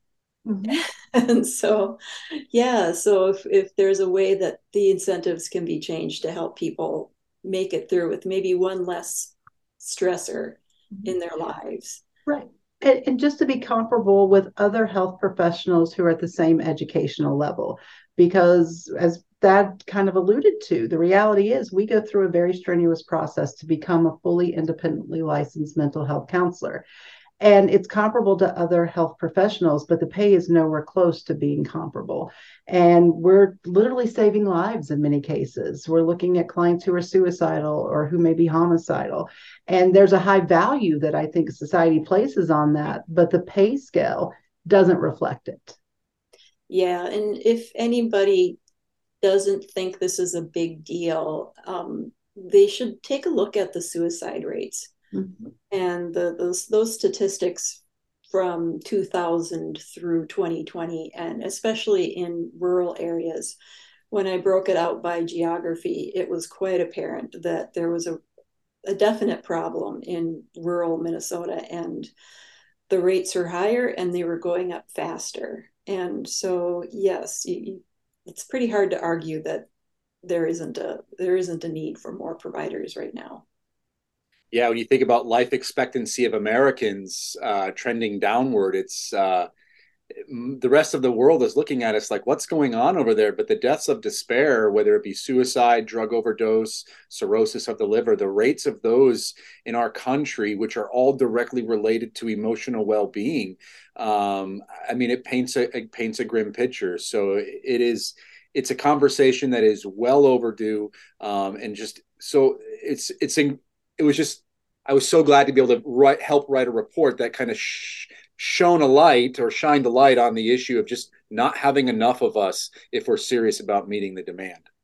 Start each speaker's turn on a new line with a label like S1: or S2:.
S1: Mm-hmm. and so, yeah, so if, if there's a way that the incentives can be changed to help people make it through with maybe one less stressor mm-hmm. in their lives.
S2: Right. And, and, just to be comparable with other health professionals who are at the same educational level, because as Thad kind of alluded to, the reality is we go through a very strenuous process to become a fully independently licensed mental health counselor. And it's comparable to other health professionals but the pay is nowhere close to being comparable. And we're literally saving lives in many cases. We're looking at clients who are suicidal or who may be homicidal. And there's a high value that i think society places on that but the pay scale doesn't reflect it
S1: yeah and if anybody doesn't think this is a big deal um, they should take a look at the suicide rates Mm-hmm. And the, those those statistics from 2000 through 2020, and especially in rural areas, when I broke it out by geography, it was quite apparent that there was a, a definite problem in rural Minnesota, and the rates are higher and they were going up faster. And so, yes, you, it's pretty hard to argue that there isn't a there isn't a need for more providers right now
S3: yeah, when you think about life expectancy of Americans uh, trending downward, it's uh, the rest of the world is looking at us like, what's going on over there? But the deaths of despair, whether it be suicide, drug overdose, cirrhosis of the liver, the rates of those in our country, which are all directly related to emotional well-being, um, I mean, it paints a it paints a grim picture. So it is it's a conversation that is well overdue, um, and just so it's it's in, it was just I was so glad to be able to write, help write a report that kind of sh- shone a light or shined a light on the issue of just not having enough of us if we're serious about meeting the demand.